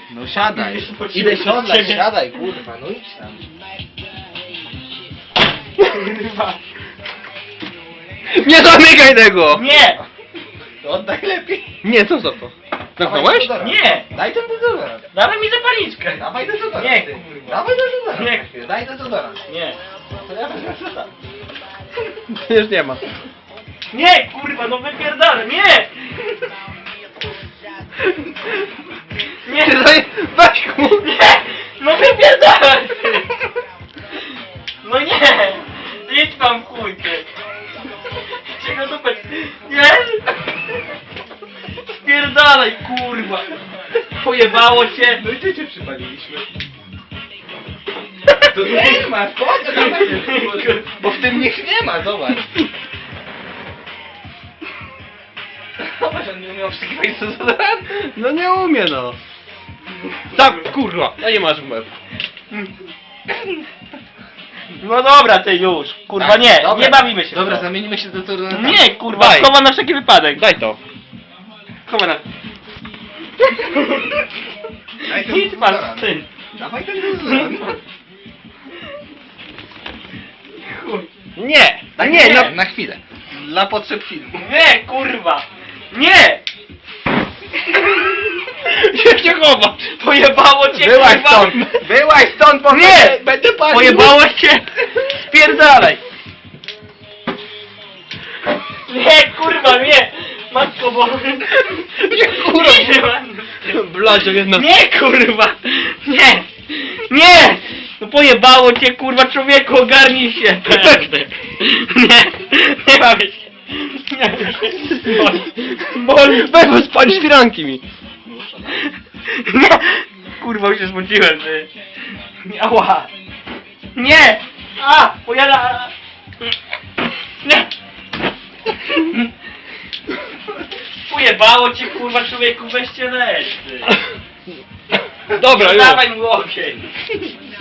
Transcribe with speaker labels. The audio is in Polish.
Speaker 1: No siadaj. Idę
Speaker 2: ciebie.
Speaker 1: siadaj, kurwa, no idź tam.
Speaker 2: Kurwa.
Speaker 3: Nie zamykaj tego!
Speaker 2: Nie!
Speaker 1: To oddaj lepiej.
Speaker 3: Nie, co za to? Zamknąłeś?
Speaker 1: Dawaj.
Speaker 2: Nie!
Speaker 1: Daj ten dezodorant.
Speaker 2: Dawaj mi zapalniczkę.
Speaker 1: Dawaj dezodorant.
Speaker 2: Nie,
Speaker 1: ty.
Speaker 2: kurwa.
Speaker 1: Dawaj dezodorant.
Speaker 2: Nie.
Speaker 1: Daj dezodorant.
Speaker 2: Nie.
Speaker 1: To ja suda.
Speaker 3: Już nie ma.
Speaker 2: Nie, kurwa, no wypierdolę, nie! Nie.
Speaker 3: Weź kur...
Speaker 2: nie! No wypierdolę! No nie! Idź tam chuj, ty! Czego to pe... Nie! Spierdalaj, kurwa! Pojebało cię!
Speaker 1: No i ty cię przypaliliśmy. To tu nie ma, co będzie? Bo w tym nikt nie ma, zobacz. Zobacz, on nie umiał wskakiwać dezodorant.
Speaker 3: No nie umie no. Tam, kurwa, no nie masz meb.
Speaker 2: No dobra, ty już! Kurwa,
Speaker 1: Tak,
Speaker 2: nie!
Speaker 1: dobra.
Speaker 2: Nie bawimy się! w
Speaker 1: Dobra,
Speaker 2: to.
Speaker 1: zamienimy się do dezodoranta.
Speaker 2: Nie, kurwa,
Speaker 3: Daj.
Speaker 2: schowam na wszelki wypadek!
Speaker 3: Daj to.
Speaker 2: Schowam na...
Speaker 1: Daj ten
Speaker 2: pan z tym!
Speaker 1: Dawaj ten dezodorant.
Speaker 2: Chuj.
Speaker 3: Nie! Nie,
Speaker 1: nie,
Speaker 3: no...
Speaker 1: na chwilę. Dla potrzeb filmu.
Speaker 2: Nie, kurwa! Nie!
Speaker 3: Jak się chowa?
Speaker 2: Pojebało cię,
Speaker 1: Byłaś
Speaker 2: kurwa!
Speaker 1: stąd! Byłaś stąd, bo
Speaker 2: Nie!
Speaker 1: będę palił!
Speaker 2: Pojebało cię! Spierdalaj! Nie, kurwa, nie! Matko bo...
Speaker 3: Nie, kurwa.
Speaker 2: Nie,
Speaker 3: Bladzie jedna.
Speaker 2: nie, kurwa! Nie! Nie! No pojebało cię, kurwa, człowieku, ogarnij się! Nie! Nie mamy się! Nie, boli! Boli!
Speaker 3: Weź spać firanki mi.
Speaker 2: Nie! Kurwa, już się zbudziłem, ty. Ała! Nie! A! Pojada! Nie! Pojebało cię, kurwa, człowieku, weźcie leż, ty.
Speaker 3: Dobra, już.
Speaker 2: Dawaj mu ogień.